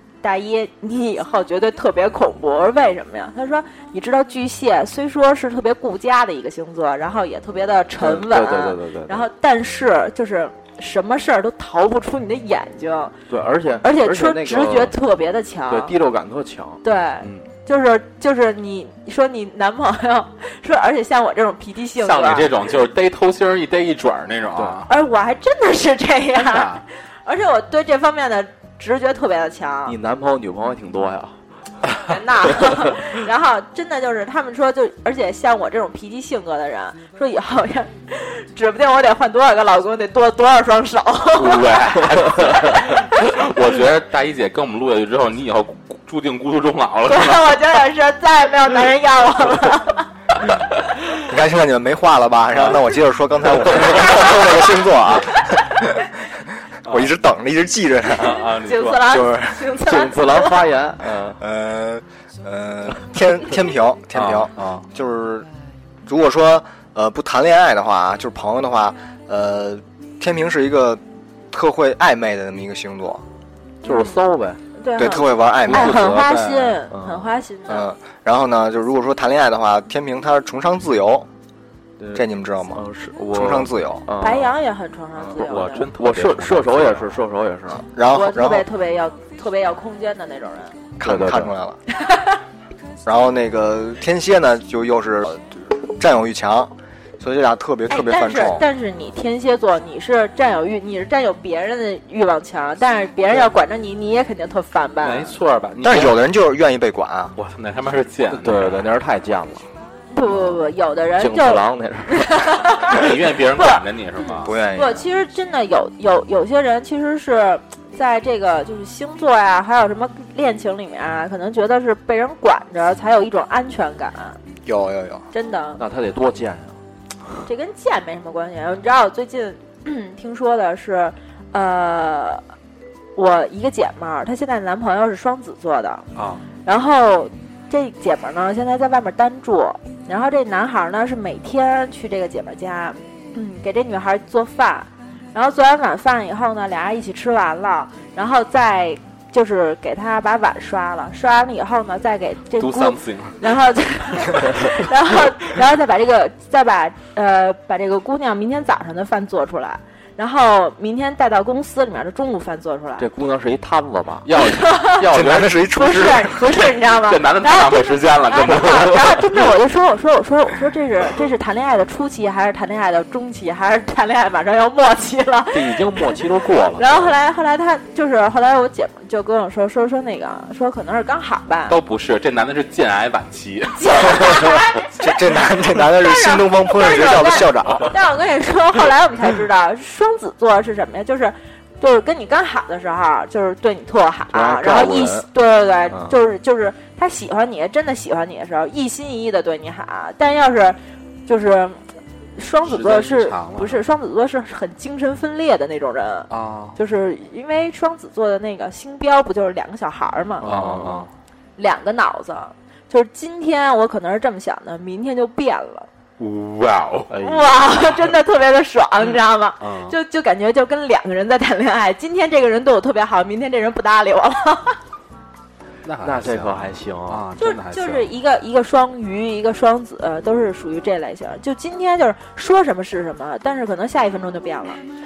大一，你以后绝对特别恐怖。我说为什么呀？他说，你知道巨蟹虽说是特别顾家的一个星座，然后也特别的沉稳，对对对对对，然后但是就是什么事儿都逃不出你的眼睛，对，而且而且说说直觉特别的强，对第六感特强，对嗯，就是就是你说你男朋友说，而且像我这种脾气性格，像你这种就是逮偷腥儿一逮一准儿那种啊，而我还真的是这是样，吧而且我对这方面的直觉特别的强你，男朋友女朋友还挺多 呀，那， 然后真的就是他们说就，而且像我这种脾气性格的人，说以后要，指不定我得换多少个老公，得多多少双手， 对，我觉得大一姐跟我们录下去之后，你以后注定孤独终老了对，。我觉得也是再也没有男人要我了。 你看现在你们没话了吧？然后那我接着说刚才我那个星座啊，我一直等着，一直记着呢，啊，你景次说郎，就是景次郎请子郎发言，嗯，呃呃天天平天平，啊啊，就是如果说呃不谈恋爱的话啊，就是朋友的话，呃天平是一个特会暧昧的那么一个星座，就是嗯骚呗，对对，很特会玩暧昧。哎，很花负心责，嗯很花心的。嗯，然后呢，就如果说谈恋爱的话，天平他是崇尚自由，这你们知道吗？嗯是我崇尚自由。嗯白羊也很崇尚自由的，我真特我别射射手啊也是，射手也是，然后我，特然后别特别要特别要空间的那种人。看对对对看出来了。 然后那个天蝎呢，就又是呃占有欲强，所以这俩特别哎特，别但犯是冲。但是你天蝎座，你是占有欲，你是占有别人的欲望强，但是别人要管着你，你也肯定特烦吧？没错儿吧？你但是有的人就是愿意被管啊，我操，那他妈是贱的，对对对，那是太贱了，不不不，有的人景就次郎那是，你愿意别人管着你是吗？不愿意不，。其实真的有有有些人其实是在这个就是星座呀、还有什么恋情里面啊，可能觉得是被人管着才有一种安全感，有有有，真的。那他得多贱啊呀，这跟贱没什么关系。你知道我最近 听说的是，呃，我一个姐们儿，她现在男朋友是双子座的，啊，然后这姐们儿呢现在在外面单住，然后这男孩儿呢是每天去这个姐们儿家，嗯，给这女孩儿做饭，然后做完晚饭以后呢，俩人一起吃完了，然后再就是给她把碗刷了，刷完了以后呢，再给这姑 do something，然后再， 然后，然后再把这个，再把呃，把这个姑娘明天早上的饭做出来，然后明天带到公司里面的中午饭做出来。这姑娘是一摊子吧？要要这男人的是一厨不是师，不是，你知道吗？ 这男的然太浪后费时间了，然后真真的。的，然后真的，我就说，我说，我说，我说这是这是谈恋爱的初期，还是谈恋爱的中期，还是谈恋爱马上要末期了？哦这已经末期都过了。然后后来，后来他就是后来我姐们就跟我说，说说那个，说可能是刚好吧， 都不是，这男的是腺癌晚 期，这这男这男的是新东方烹饪学校的校长， 但我跟你说，后来我们才知道，双子座是什么呀？就是就是跟你刚好的时候，就是对你特好，然后然照后顾一人心对对对，嗯就是就是他喜欢你，真的喜欢你的时候，一心一意的对你好。但要是就是双子座时间是长了不是双子座是很精神分裂的那种人？ 啊就是因为双子座的那个星标不就是两个小孩儿嘛，啊啊！两个脑子。就是今天我可能是这么想的，明天就变了，哇哦，哎呀，哇，真的特别的爽，你知道吗？嗯，就就感觉就跟两个人在谈恋爱，今天这个人对我特别好，明天这人不搭理我了，那那这可还行行啊，就真的还就行是一个一个双鱼，一个双子，呃都是属于这类型。就今天就是说什么是什么，但是可能下一分钟就变了。